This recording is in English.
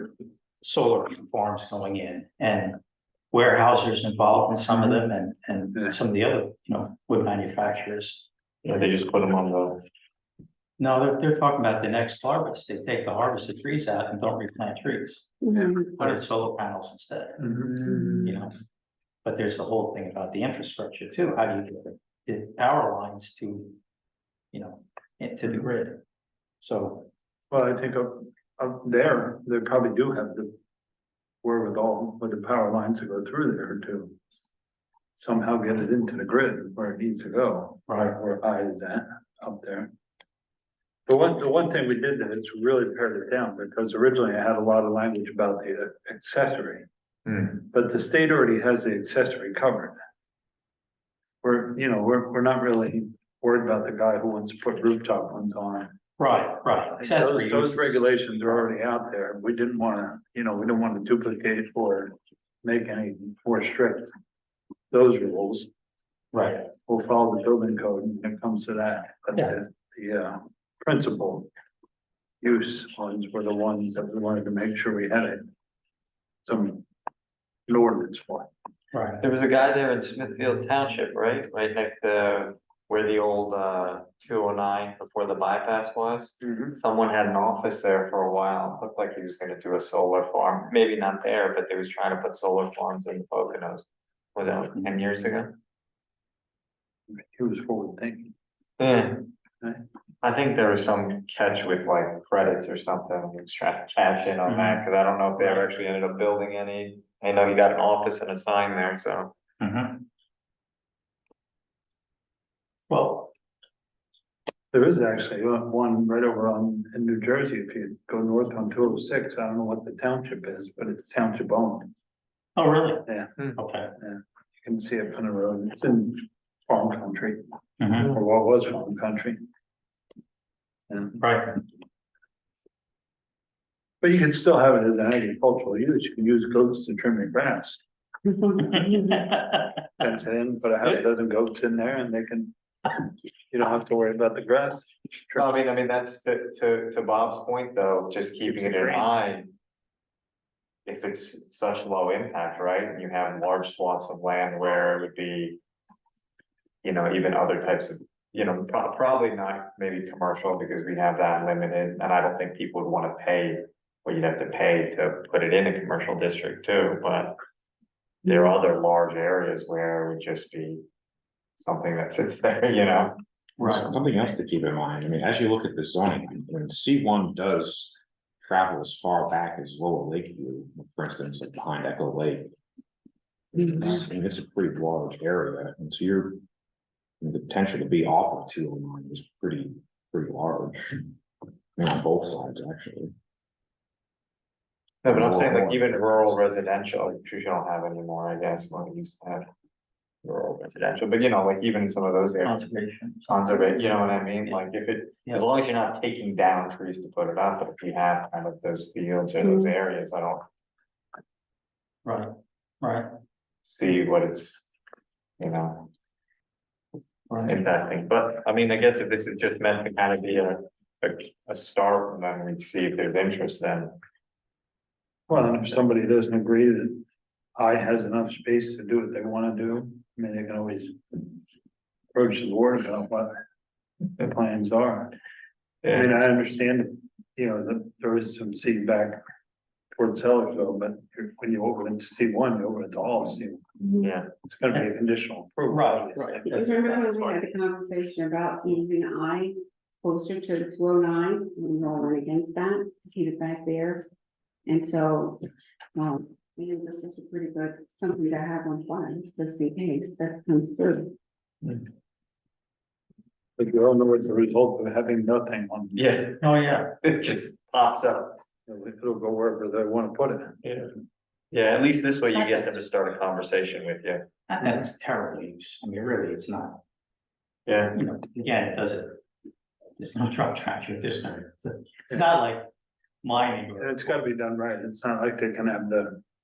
solar farms going in and warehouses involved in some of them and, Yeah. and some of the other, you know, wood manufacturers. Yeah, they just put them on the, No, they're, they're talking about the next harvest. They take the harvest of trees out and don't replant trees. Put in solar panels instead, you know? But there's the whole thing about the infrastructure too. How do you get the, the power lines to, you know, into the grid? So, Well, I think up, up there, they probably do have the wherewithal with the power lines to go through there to somehow get it into the grid where it needs to go, right, where I is at, up there. The one, the one thing we did that it's really pared it down, because originally I had a lot of language about the accessory, but the state already has the accessory covered. We're, you know, we're, we're not really worried about the guy who wants to put rooftop ones on. right, right. Accessory Those, those use. regulations are already out there. We didn't wanna, you know, we didn't wanna duplicate or make any more strict. Those rules, right. we'll follow the building code when it comes to that, but the, the, uh, principal. Use ones were the ones that we wanted to make sure we had it. Some. An ordinance for. Right, there was a guy there in Smithfield Township, right? Right next to where the old uh two oh nine before the bypass was. Someone had an office there for a while. Looked like he was gonna do a solar farm, maybe not there, but they was trying to put solar farms in the Poconos. Was that like ten years ago? He was forward thinking. Yeah. Right. I think there was some catch with like credits or something, he was trying to cash in on that, cause I don't know if they ever actually ended up building any. I know he got an office and a sign there, so. Mhm. Well, There is actually one one right over on, in New Jersey, if you go north on two oh six, I don't know what the township is, but it's township owned. oh, really? Yeah. Okay. You can see it from the road, it's in farm country, Mhm. or what was farm country. Yeah, Right, but you can still have it as an agricultural use, you can use goats to trim your grass. That's in, but I have a dozen goats in there and they can, you don't have to worry about the grass. No, I mean, I mean, that's to, to, to Bob's point though, just keeping it in mind. If it's such low impact, right, you have large swaths of land where it would be. You know, even other types of, you know, pro- probably not maybe commercial because we have that limited, and I don't think people would wanna pay. What you'd have to pay to put it in a commercial district too, but. There are other large areas where it would just be. Something that sits there, you know? right. Something else to keep in mind, I mean, as you look at the zoning, when C one does travel as far back as Lower Lakeview, for instance, like behind Echo Lake. It's- I mean, it's a pretty large area, and so you're, the potential to be off of two oh nine is pretty, pretty large. I mean, on both sides, actually. No, but I'm Rural saying like or- even rural residential, like you don't have anymore, I guess, what we used to have. Rural residential, but you know, like even some of those areas, Conservation. tons of it, you know what I mean, like if it, Yeah. as long as you're not taking down trees to put it up, but if you have kind of those fields or those areas, I don't Right, right, see what it's. You know, right. impacting, but I mean, I guess if this is just meant to kind of be a, a, a start, and then we'd see if there's interest then. Well, and if somebody doesn't agree that I has enough space to do what they wanna do, I mean, they can always. Approach the board about what the plans are. I mean, I understand, you know, that there is some feedback towards Sellersville, but when you open it to C one, you open it to all C. Yeah. It's gonna be a conditional approval. Right, right. Mm-hmm. obviously. That's- Remember that's when we right. had the conversation about moving I closer to the two oh nine, we all went against that, to keep it back there. And so, um, I think this is a pretty good, something to have on file, just in case that comes through. But you all know what the result of having nothing on. Yeah, Oh, yeah, it just pops up. It'll go wherever they wanna put it. Yeah. Yeah, at least this way you get them to start a conversation with you. and that's terrible use. I mean, really, it's not, Yeah. you know, again, it doesn't. There's no truck tractor, there's no, it's- it's not like mining And or. it's gotta be done right, it's not like they can have the